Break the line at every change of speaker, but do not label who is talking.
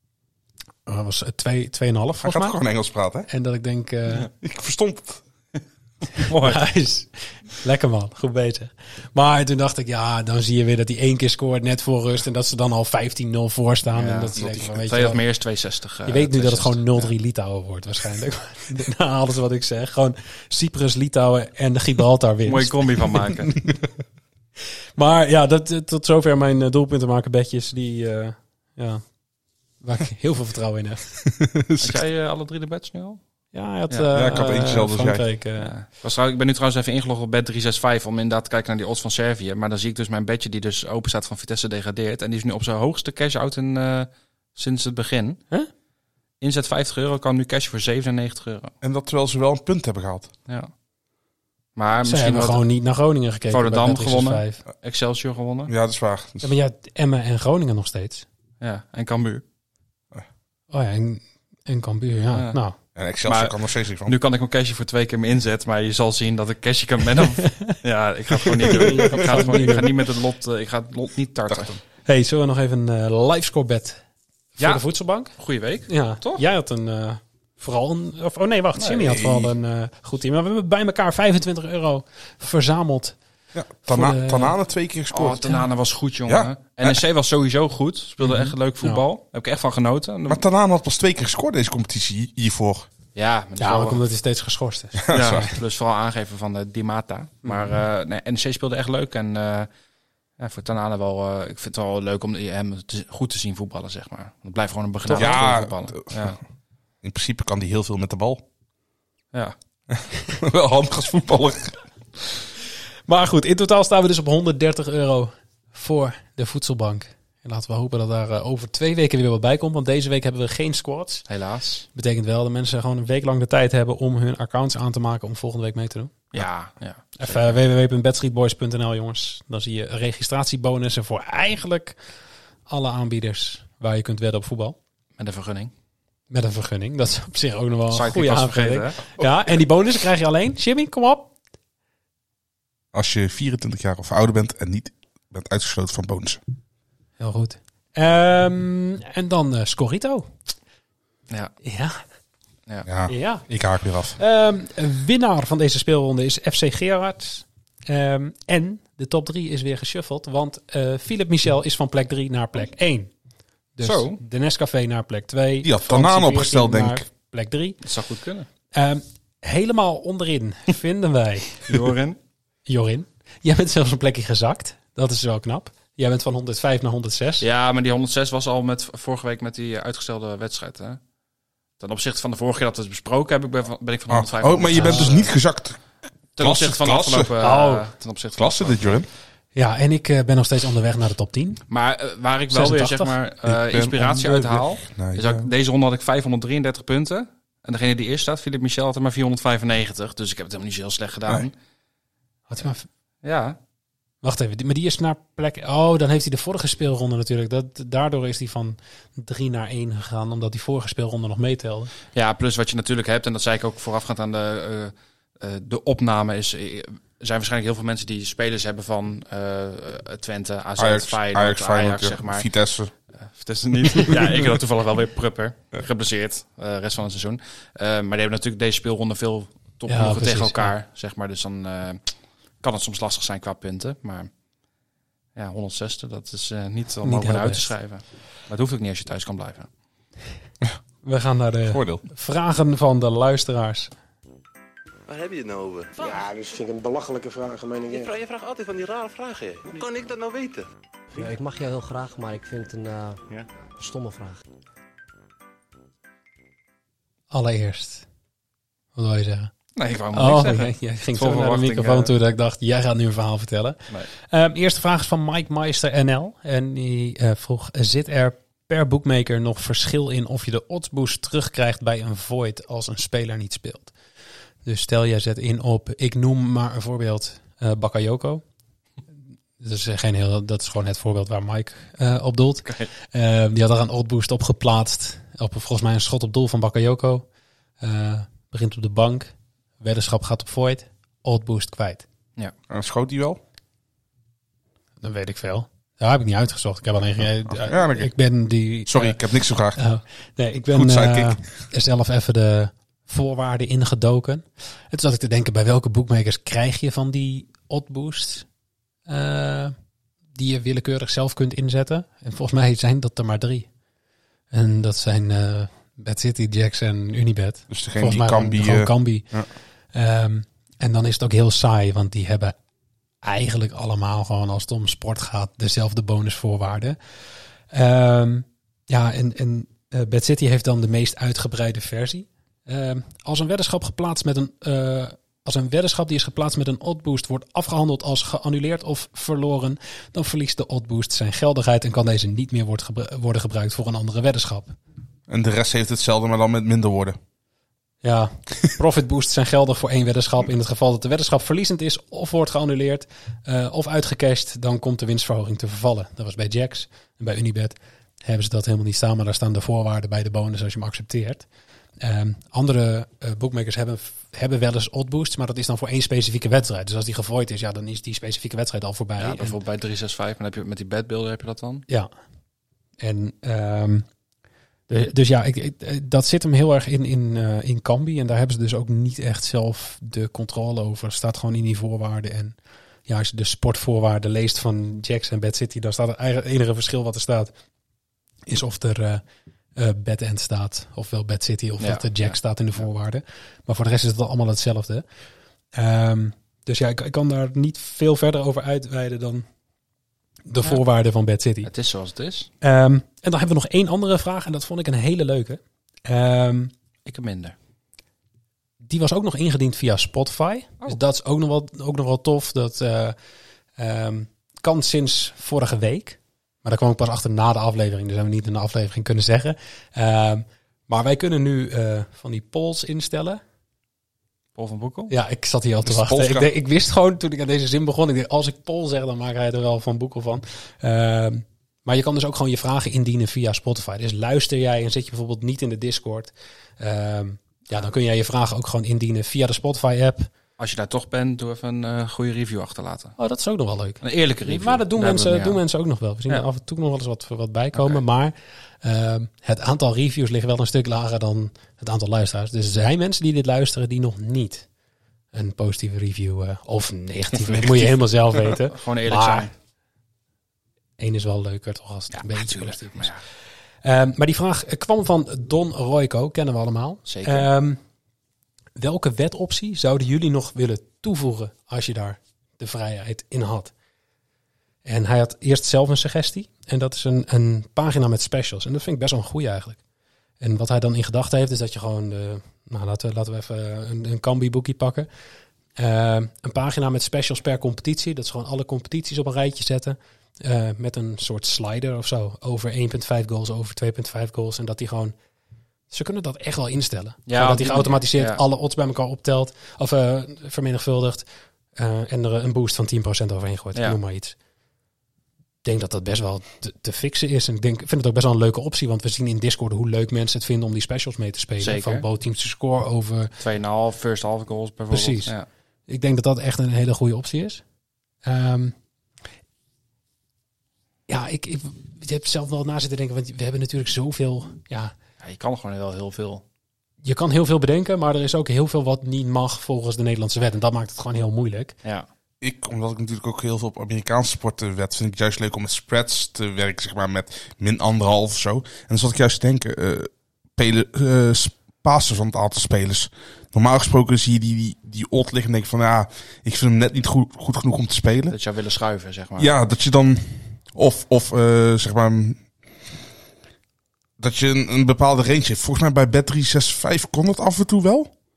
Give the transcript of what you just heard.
Dat was 2,5 twee, tweeënhalf
Hij
volgens mij.
gaat gewoon Engels praten, hè?
En dat ik denk, eh,
Ik verstond het.
nice. Lekker man, goed bezig. Maar toen dacht ik, ja, dan zie je weer dat hij één keer scoort net voor rust. En dat ze dan al 15-0 voor staan. en dat ze denken van, weet je,
Twee of
wel,
meer is 260. eh,
je weet nu dat het
260.
gewoon 0-3 Litouwen wordt waarschijnlijk. Na alles wat ik zeg. Gewoon Cyprus, Litouwen en de Gibraltar winst.
Mooie combi van maken.
Maar ja, dat, eh, tot zover mijn eh, doelpunten maken bedjes. Die, eh, ja, waar ik heel veel vertrouwen in heb.
Had jij eh, alle drie de bets nu al?
Ja, hij had,
Ja.
eh,
Ja, ik had eentje
eh,
zelf als jij.
Frankrijk, eh,
Ja. Was trouw- ik ben nu trouwens even ingelogd op bed 365 om inderdaad te kijken naar die odds van Servië. Maar dan zie ik dus mijn bedje die dus open staat van Vitesse degradeert. En die is nu op zijn hoogste cash-out in, eh, sinds het begin.
Huh?
Inzet 50 euro, kan nu cash voor 97 euro.
En dat terwijl ze wel een punt hebben gehaald.
Ja. Maar
Ze
misschien
hebben
had
gewoon niet naar Groningen gekeken.
Volendam
bij Patrick's
gewonnen.
vijf.
Excelsior gewonnen.
Ja, dat is waar. Dus-
Ja, maar ja, Emmen en Groningen nog steeds.
Ja, en Cambuur.
Oh ja, en, en Cambuur, ja.
Ja.
Nou,
En Excelsior
Maar-
kan nog steeds niet van.
Nu kan ik mijn cashje voor twee keer mijn inzet, maar je zal zien dat ik cashje kan met hem. ja, ik ga het gewoon niet doen. Ik ga, het gewoon, ik ga niet met het lot, eh, ik ga het lot niet tarten.
hey, zullen we nog even een eh, livescore bed voor
Ja.
de voedselbank?
Goeie week.
Ja,
Toch?
Jij had een... eh, Vooral een, of, oh nee, wacht. Jimmy had
Nee.
vooral een eh, goed team. Maar we hebben bij elkaar 25 euro verzameld.
Ja, Tana,
voor de-
Tanane twee keer
Oh,
gescoord.
Tanane was goed, jongen. NEC was sowieso goed. Speelde echt leuk voetbal. Daar heb ik echt van genoten.
maar Tanane had pas twee keer gescoord deze competitie hiervoor.
ja, maar dat is
Ja,
wel-
ook omdat hij steeds geschorst is.
ja, plus vooral aangeven van de Di Mata. Maar eh nee, NEC speelde echt leuk. En eh, ja, voor Tanane wel... eh, ik vind het wel leuk om hem te- goed te zien voetballen, zeg maar. Want het blijft gewoon een begenadigd
Ja,
voetballen.
t-
Ja,
In principe kan die heel veel met de bal.
ja.
wel handig als voetballer.
Maar goed, in totaal staan we dus op 130 euro voor de voedselbank. En laten we hopen dat daar eh, over twee weken weer wat bij komt. Want deze week hebben we geen squads.
helaas.
Betekent wel dat mensen gewoon een week lang de tijd hebben om hun accounts aan te maken om volgende week mee te doen.
Ja, ja.
Even eh, www.bedstreetboys.nl jongens. Dan zie je registratiebonussen voor eigenlijk alle aanbieders waar je kunt wedden op voetbal.
Met een vergunning.
Met een vergunning. Dat is op zich ook nog wel een
Sidekick
goede
was
aanvulling.
vergeten, hè?
Ja, en die bonussen krijg je alleen. Jimmy, kom op.
Als je 24 jaar of ouder bent en niet bent uitgesloten van bonussen.
Heel goed. Ehm, en dan eh, Scorito.
Ja.
Ja,
Ja,
ja.
ik haak weer af.
Ehm, winnaar van deze speelronde is FC Gerard. Ehm, en de top 3 is weer geshuffeld, want eh Philip Michel is van plek 3 naar plek 1. Dus
Zo.
de Nescafé naar plek 2.
Die had
Fransie
Tanaan
14
opgesteld, denk
naar
ik.
Plek 3.
Dat zou goed kunnen.
Ehm, helemaal onderin vinden wij
Jorin.
Jorin. Jij bent zelfs een plekje gezakt. Dat is wel knap. Jij bent van 105 naar 106.
Ja, maar die 106 was al met, vorige week met die eh, uitgestelde wedstrijd. Hè? Ten opzichte van de vorige keer dat we het besproken hebben, ik ben, van- ben ik van
Ah,
105.
oh, maar je bent dus niet gezakt.
ten opzichte van de
klasse.
afgelopen.
Oh.
eh, ten opzichte van
Klasse dit, Jorin.
Ja, en ik eh, ben nog steeds onderweg naar de top 10.
Maar eh, waar ik wel weer
86.
zeg maar eh,
Ik ben
inspiratie uit haal,
Nee, eh,
is
ja.
dat ik- deze ronde had ik 533 punten. En degene die eerst staat, Philip Michel, had er maar 495. Dus ik heb het helemaal niet zo heel slecht gedaan.
Nee.
Had hij maar
Ja,
Wacht even, die- maar die is naar plek... Oh, dan heeft hij de vorige speelronde natuurlijk. Dat, daardoor is hij van 3 naar 1 gegaan, omdat die vorige speelronde nog meetelde.
Ja, plus wat je natuurlijk hebt, en dat zei ik ook voorafgaand aan de, eh, eh, de opname, is, eh, er zijn waarschijnlijk heel veel mensen die spelers hebben van eh, eh, Twente, AZ,
Ajax,
Feyenoord, Ajax,
Ajax, Feyenoord, ja.
zeg maar.
Vitesse.
Vitesse niet. ja, ik had toevallig wel weer Prupper, geblesseerd, eh rest van het seizoen. Eh, maar die hebben natuurlijk deze speelronde veel
Ja,
topploegen
precies,
tegen elkaar, zeg maar. Dus dan eh, kan het soms lastig zijn qua punten, maar... Ja, 160, dat is eh, niet om
Niet
over
heel
uit te
best.
schrijven. Maar dat hoeft ook niet als je thuis kan blijven.
We gaan naar de
Voordeel.
vragen van de luisteraars.
Waar heb je het nou over?
Ja, dat vind ik een belachelijke vraag, meen ik.
Je vraagt, je vraagt altijd van die rare vragen. Hoe kan ik dat nou weten?
Ja, ik mag jou heel graag, maar ik vind het een eh,
Ja.
stomme vraag.
Allereerst. Wat wil je zeggen?
Nee, ik wou maar niks
Oh,
zeggen.
jij, jij ging
Vol
zo naar de
verwachting,
microfoon
eh.
toe dat ik dacht, jij gaat nu een verhaal vertellen.
Nee.
Ehm, eerste vraag is van Mike Meister NL. En die eh, vroeg, zit er per boekmaker nog verschil in of je de oddsboost terugkrijgt bij een void als een speler niet speelt? Dus stel jij zet in op, ik noem maar een voorbeeld, eh Bakayoko. Dat is, eh, geen heel, dat is gewoon het voorbeeld waar Mike eh, op doelt. Ehm, die had daar een oddboost op geplaatst. Op volgens mij een schot op doel van Bakayoko. Eh, begint op de bank. Weddenschap gaat op void. Oddboost kwijt.
En Eh, schoot hij wel?
Dan weet ik veel. Daar heb ik niet uitgezocht. Ik heb alleen geen.
Oh, ja, oké.
ik ben die.
Sorry,
eh,
ik heb niks gevraagd.
oh, nee, ik ben
Goed,
eh,
sidekick.
zelf even de voorwaarden ingedoken. En toen zat ik te denken: bij welke boekmakers krijg je van die oddboost? eh, die je willekeurig zelf kunt inzetten. En volgens mij zijn dat er maar drie. En dat zijn eh Bad City, Jacks en Unibet.
Dus
Volgens
degene die
mij
kan
gewoon- gewoon
bieden.
Kambi.
ja.
Ehm, en dan is het ook heel saai, want die hebben eigenlijk allemaal gewoon als het om sport gaat dezelfde bonusvoorwaarden. Ehm, ja, en, en eh, Bad City heeft dan de meest uitgebreide versie. Ehm, als een weddenschap geplaatst met een eh, als een weddenschap die is geplaatst met een oddboost wordt afgehandeld als geannuleerd of verloren, dan verliest de oddboost zijn geldigheid en kan deze niet meer wordt gebru- worden gebruikt voor een andere weddenschap.
En de rest heeft hetzelfde, maar dan met minder woorden.
Ja, profit boosts zijn geldig voor één weddenschap. In het geval dat de weddenschap verliezend is of wordt geannuleerd eh, of uitgecashed, dan komt de winstverhoging te vervallen. Dat was bij Jax en bij Unibet hebben ze dat helemaal niet staan, maar daar staan de voorwaarden bij de bonus als je hem accepteert. Ehm, andere eh, bookmakers hebben, hebben wel eens oddboosts, maar dat is dan voor één specifieke wedstrijd. Dus als die gevooid is, ja, dan is die specifieke wedstrijd al voorbij.
Ja,
En-
bijvoorbeeld bij 365, maar dan heb je met die bedbeelden heb je dat dan?
ja. En ehm, de- dus ja, ik, ik- eh, dat zit hem heel erg in, in, eh, in Kambi. En daar hebben ze dus ook niet echt zelf de controle over. Staat gewoon in die voorwaarden. En ja, als je de sportvoorwaarden leest van Jax en Bad City, dan staat het eigenlijk- enige verschil wat er staat, is of er eh eh, Bad End staat, ofwel Bad City, of
Ja,
dat er Jax
ja.
staat in de voorwaarden. Maar voor de rest is het allemaal hetzelfde. Ehm, dus ja, ik, ik kan daar niet veel verder over uitweiden dan de voorwaarden van Bad City.
Het is zoals het is.
Ehm, en dan hebben we nog één andere vraag. En dat vond ik een hele leuke. Ehm,
Ik heb minder.
die was ook nog ingediend via Spotify. Dus dat is ook nog wel, ook nog wel tof. Dat eh, ehm, kan sinds vorige week. Maar daar kwam ik pas achter na de aflevering. Dus hebben we niet in de aflevering kunnen zeggen. Ehm, maar wij kunnen nu eh, van die polls instellen.
Paul van Boekel?
Ja, ik zat hier al te
Dus de
wachten.
polls
Ik,
gaan-
denk- ik wist gewoon toen ik aan deze zin begon. Ik dacht, als ik poll zeg, dan maakt hij er wel van boekel van. Ehm, maar je kan dus ook gewoon je vragen indienen via Spotify. Dus luister jij en zit je bijvoorbeeld niet in de Discord. ehm, ja, dan kun jij je vragen ook gewoon indienen via de Spotify-app.
Als je daar toch bent, doe even een eh, goede review achterlaten.
Oh, dat is ook nog wel leuk.
Een eerlijke review.
Maar dat doen,
Daar
mensen,
hebben
doen
we
mensen ook nog wel. We zien
Ja.
er af en toe nog wel eens wat, wat bijkomen. Maar ehm, het aantal reviews ligt wel een stuk lager dan het aantal luisteraars. Dus er zijn mensen die dit luisteren die nog niet een positieve review eh, of negatieve. Dat moet je helemaal zelf weten.
aan. Gewoon eerlijk
Maar-
zijn.
Eén is wel leuker toch als het een beetje
natuurlijk,
positief
maar
is.
ja.
Ehm, maar die vraag kwam van Don Royko, kennen we allemaal.
Zeker.
Ehm, welke wetoptie zouden jullie nog willen toevoegen als je daar de vrijheid in had? En hij had eerst zelf een suggestie. En dat is een, een pagina met specials. En dat vind ik best wel een goeie eigenlijk. En wat hij dan in gedachten heeft, is dat je gewoon... De, nou, laten we, laten we even een, een Kambi-boekie pakken. Ehm, een pagina met specials per competitie. Dat is gewoon alle competities op een rijtje zetten. Eh, met een soort slider of zo. Over 1,5 goals, over 2,5 goals. En dat die gewoon. Ze kunnen dat echt wel instellen.
Ja,
Ja,
op
dat
die
die geautomatiseerd
manier, ja.
alle odds bij elkaar optelt. Of eh, vermenigvuldigt. eh, en er een boost van 10% overheen gooit.
Ja.
Noem maar iets. Ik denk dat dat best wel te, te fixen is. En ik, denk, ik vind het ook best wel een leuke optie. Want we zien in Discord hoe leuk mensen het vinden om die specials mee te spelen.
Zeker.
Van both teams to score over.
2,5, first half goals bijvoorbeeld.
Precies.
Ja.
Ik denk dat dat echt een hele goede optie is. Ehm, ja, ik, ik, ik heb zelf wel na zitten denken, want we hebben natuurlijk zoveel. Ja,
Ja, je kan gewoon wel heel veel.
je kan heel veel bedenken, maar er is ook heel veel wat niet mag volgens de Nederlandse wet. En dat maakt het gewoon heel moeilijk.
Ja.
Ik, omdat ik natuurlijk ook heel veel op Amerikaanse sporten wed, vind ik juist leuk om met spreads te werken, zeg maar met min anderhalf of zo. En dan zat ik juist te denken, eh pelen, eh, s- Pasen van het aantal spelers. Normaal gesproken zie je die, die, die odd liggen en denk ik van, ja, ik vind hem net niet goed, goed genoeg om te spelen.
Dat je zou willen schuiven, zeg maar.
Ja, dat je dan Of, of eh, zeg maar. mm, Dat je een, een bepaalde range hebt. Volgens mij bij Battery 65 kon dat af en toe wel.
Ah